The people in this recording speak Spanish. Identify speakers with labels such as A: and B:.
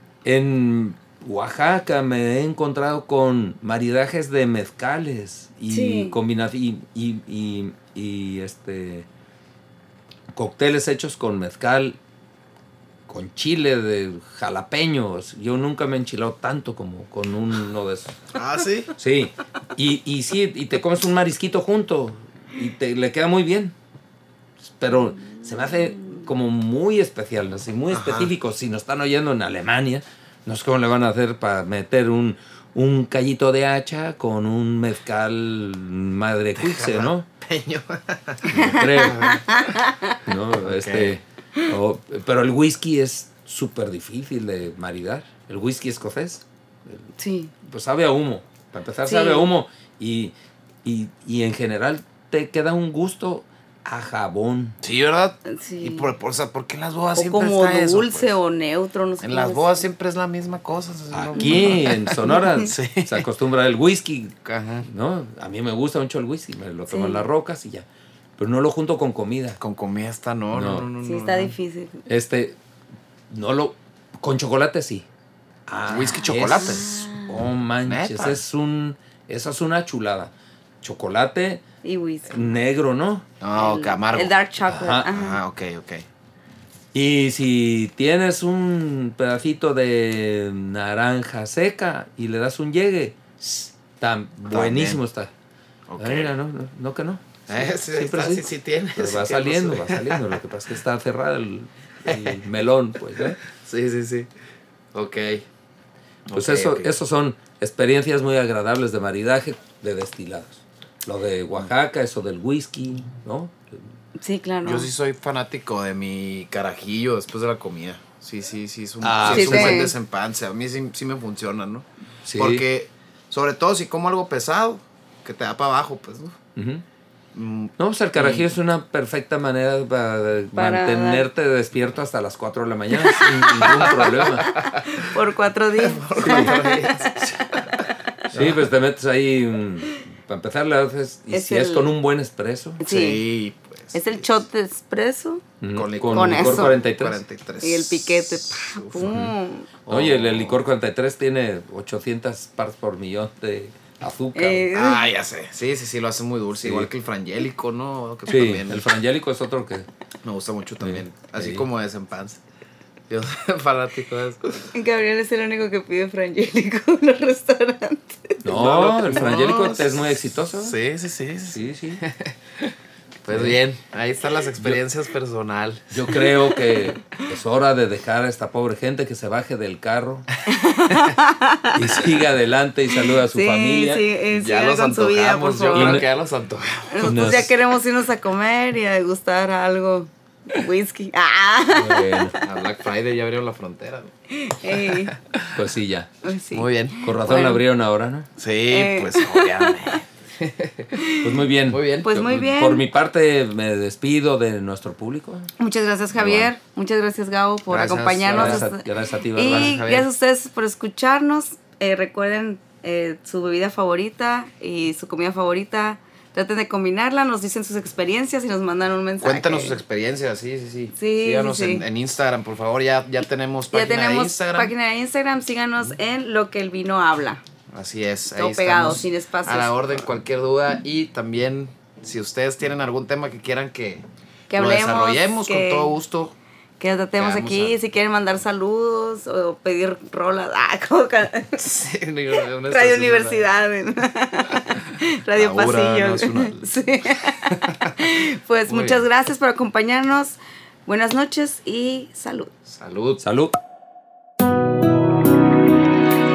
A: En Oaxaca me he encontrado con maridajes de mezcales y
B: Sí.
A: combina- y, y, y- y, este cócteles hechos con mezcal, con chile de jalapeños. Yo nunca me he enchilado tanto como con uno de esos.
C: Ah, sí.
A: Sí. Y, y sí, y te comes un marisquito junto y te le queda muy bien. Pero se me hace como muy especial, así muy
C: Ajá.
A: específico. Si nos están oyendo en Alemania, no sé cómo le van a hacer para meter un, un callito de hacha con un mezcal madre cuixe, ¿no?
C: Peño.
A: No creo. No, este, o- pero el whisky es súper difícil de maridar. El whisky escocés
B: Sí.
A: pues sabe a humo. Para empezar,
B: Sí.
A: sabe a humo. Y, y, y en general te queda un gusto a jabón.
C: Sí, ¿verdad?
B: Sí.
C: Y por, por- o sea, ¿por qué en las bodas
B: O
C: siempre
B: como
C: está eso,
B: dulce
C: pues?
B: o neutro, no sé.
C: En
B: cómo
C: las
B: es.
C: bodas siempre es la misma cosa. o sea, no-
A: Aquí en Sonora
C: Sí.
A: se acostumbra el whisky,
C: Ajá.
A: ¿no? A mí me gusta mucho el whisky, me lo tomo
B: Sí.
A: en las rocas y ya. Pero no lo junto con comida.
C: Con comida está no, no,
A: No.
C: no, no,
B: Sí,
C: no,
B: está
C: no.
B: difícil.
A: Este, no lo. Con chocolate sí. Ah,
C: Whisky chocolate.
A: es- oh manches,
C: Neta.
A: es un. Eso es una chulada. Chocolate
B: Y whisky.
A: negro, ¿no?
C: No,
B: El-
C: que Ah, amargo.
B: Ah, El dark chocolate.
A: Ajá,
B: Ajá.
C: Ajá, ok, ok.
A: Y si tienes un pedacito de naranja seca y le das un llegue, tan
C: También.
A: buenísimo está.
C: ok.
A: Ah, mira, no, no, no que no.
C: Eh, sí, ahí
A: siempre
C: está,
A: sí.
C: sí, sí tiene.
A: Pero
C: sí
A: va
C: tiene,
A: saliendo,
C: sí.
A: va saliendo. Lo que pasa es que está cerrado el, el melón, pues, ¿no?
C: Sí, sí, sí. Ok.
A: Pues
C: Ok,
A: eso,
C: ok.
A: eso son experiencias muy agradables de maridaje de destilados. Lo de Oaxaca, eso del whisky, ¿no?
B: Sí, claro.
C: Yo sí soy fanático de mi carajillo después de la comida. Sí, sí, sí, es un,
A: Ah,
C: sí es
B: Sí,
C: un
B: te-
C: buen desempance. A mí sí, sí me funciona, ¿no?
A: Sí.
C: Porque, sobre todo si como algo pesado, que te da para abajo, pues, ¿no?
A: Ujú.
C: Mm,
A: No, pues el carajillo es una perfecta manera de- de
B: Para-
A: mantenerte despierto hasta las 4 de la mañana sin ningún problema.
B: Por cuatro días.
A: Sí, pues te metes ahí, mm, para empezar, le haces, y
B: Es
A: si es
B: el-
A: con un buen espresso,
B: Sí.
C: Sí, pues.
B: Es el
C: sí.
B: shot de espresso
A: mm,
C: Con
A: con,
C: licor.
B: Con
A: licor
B: eso.
A: 43.
C: 43.
B: y el piquete. pa,
C: Uf.
B: pum.
A: Oye,
C: Oh.
A: el, el licor 43 tiene 800 partes por millón de azúcar.
B: Eh,
C: Ah, ya sé. Sí, sí, sí, lo hace muy dulce.
A: Sí.
C: Igual que el frangélico, ¿no? Que
A: sí,
C: también
A: el frangélico es otro que...
C: me gusta mucho también. Así
A: sí.
C: como desempance. Yo soy fanático de eso.
B: Gabriel es el único que pide frangélico en los restaurantes.
A: No,
C: no,
A: Oh, el frangélico
C: no,
A: es muy exitoso.
C: Sí, sí, sí. sí.
A: sí. sí.
C: Pues
A: Sí.
C: bien, ahí están las experiencias personal.
A: Yo creo que es hora de dejar a esta pobre gente que se baje del carro y siga adelante y saluda a su
B: sí,
A: familia.
B: sí, eh,
C: ya
B: sigan
C: los
B: con su vida, por
C: antojamos, yo
B: favor.
C: creo
A: Y-
C: que ya los antojamos.
B: Nosotros
A: Nos-
B: ya queremos irnos a comer y a degustar algo. Whisky. Ah,
A: Bueno,
C: A Black Friday ya abrieron la frontera. ¿no?
B: ey,
A: pues sí, ya.
B: pues sí.
C: Muy bien.
A: Con razón
B: Bueno.
A: la abrieron ahora, ¿no?
C: Sí,
B: Eh.
C: pues obviamente.
A: Pues muy bien.
C: Muy bien.
B: Pues muy bien.
A: Por mi parte, me despido de nuestro público.
B: Muchas gracias, Javier. Muchas gracias, Gabo, por
C: Gracias,
B: acompañarnos.
A: Gracias a, gracias a ti,
B: y
A: Bárbara.
C: Javier.
B: gracias a ustedes por escucharnos. Eh, recuerden eh, su bebida favorita y su comida favorita. Traten de combinarla, nos dicen sus experiencias y nos mandan un mensaje.
C: Cuéntanos sus experiencias, sí, sí, sí.
B: Sí,
C: Síganos
B: sí, sí.
C: En, en Instagram, por favor. Ya, ya tenemos
B: Ya
C: página de
B: tenemos
C: Instagram.
B: página de Instagram, síganos en lo que el vino habla.
C: Así es.
B: Todo pegado, sin espacios.
C: A la orden, cualquier duda. Y también, si ustedes tienen algún tema que quieran que,
B: Que
C: lo
B: hablemos,
C: desarrollemos
B: que-
C: con todo gusto.
B: Que la tratemos
C: Quedamos
B: aquí,
C: a-
B: si quieren mandar saludos o pedir rolas. Ah, como ca-
C: Sí, una estación de
B: Radio Universidad. Radio
C: Ahora
B: Pasillo.
C: Nacional.
B: Sí. Pues
C: Muy
B: muchas
C: bien.
B: gracias por acompañarnos. Buenas noches y salud.
C: Salud.
A: Salud.